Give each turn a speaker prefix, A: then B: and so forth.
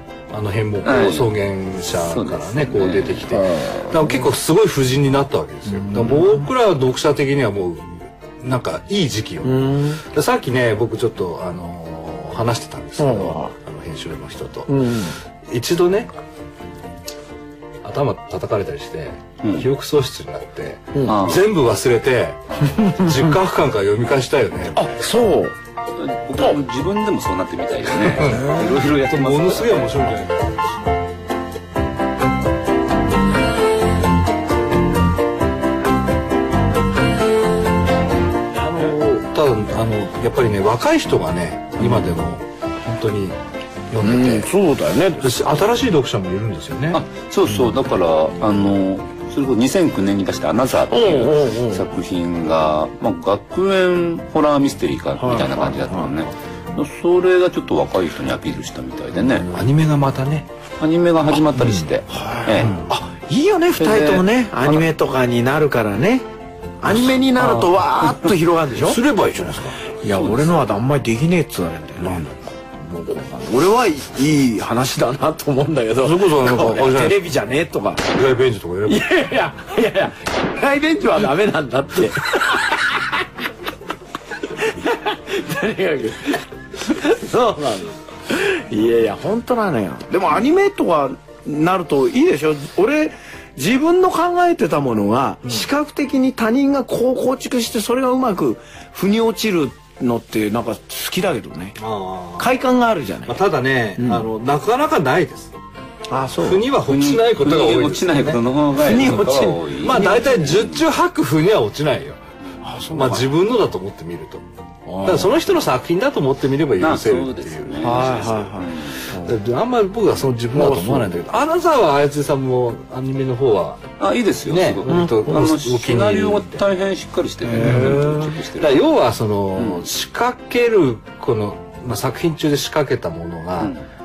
A: あの辺もこう
B: はい
A: 草原者か
B: そうで
A: ら
B: す
A: ね
B: ね
A: こう出てきて、だから結構すごい布陣になったわけですよ。だから僕らは読者的にはもうなんかいい時期を。でさっきね僕ちょっとあのー話してたんですけど、あの編集の人と、一度ね頭叩かれたりして、記憶喪失になって、
B: ああ
A: 全部忘れて 実感不感から読み返したよね。
C: あそう
B: 僕も自分でもそうなってみたいよねいろいろやってます
A: ものすごい
B: 面
A: 面白いんじゃないあのただあのやっぱりね若い人がね今でも本当に読んでて、
C: そうだよね
A: 私新しい読者もいるんですよね
B: あそうそうだからあのそれこそ2009年に出した「アナザー」っていう作品が、まあ、学園ホラーミステリーかみたいな感じだったのねそれがちょっと若い人にアピールしたみたいでね
A: アニメがまたね
B: アニメが始まったりしてえ
C: いいよね2
B: それで
C: 人ともねアニメとかになるからねアニメになるとわーっと広がるでしょ
A: すればいいじゃないですか
C: いや俺のはあんまりできねえっつうのよなんだ俺はいいい話だなと思うんだけど
A: それこそなんかあれじゃないですか
C: テレビじゃねえとか
A: 意外ベンジとかやれば
C: いやいやいやいやライベンジはダメなんだって何がそうなのいやいや本当なのよでもアニメとかなるといいでしょ俺自分の考えてたものが視覚的に他人がこう構築してそれがうまく腑に落ちるのってなんか好きだけどね
A: ああ
C: 快感があるじゃない
A: まあ、ただね、
C: うん
A: あのなかなかないです
C: あそ
A: 腑には落ちないことが多い
B: 落
A: で
B: ち
A: す
B: ないことの方が
C: 腑に落ちない
B: 多い
A: まあ大体十中八九腑には落ちないよ
C: そう
A: まあ
C: なんだ
A: 自分のだと思ってみるとだからその人の作品だと思ってみれば
B: ま
A: 許
B: あ
A: せる
B: そう
A: って
B: で
A: い
B: す
A: う
B: よね
C: はいはいはい
A: であんまり僕はその自分だと思わないんだけどアナザーはあやつさんもアニメの方は
B: あいいですよ、
A: ね
B: すごく
A: うん
B: あのシナリオ
A: お
B: は
A: 気に入り
B: 大変しっかりしてるねちょっとして
A: だ
B: る
A: から要はその、
B: うん
A: 仕掛けるこの、まあ、作品中で仕掛けたものが、
B: うん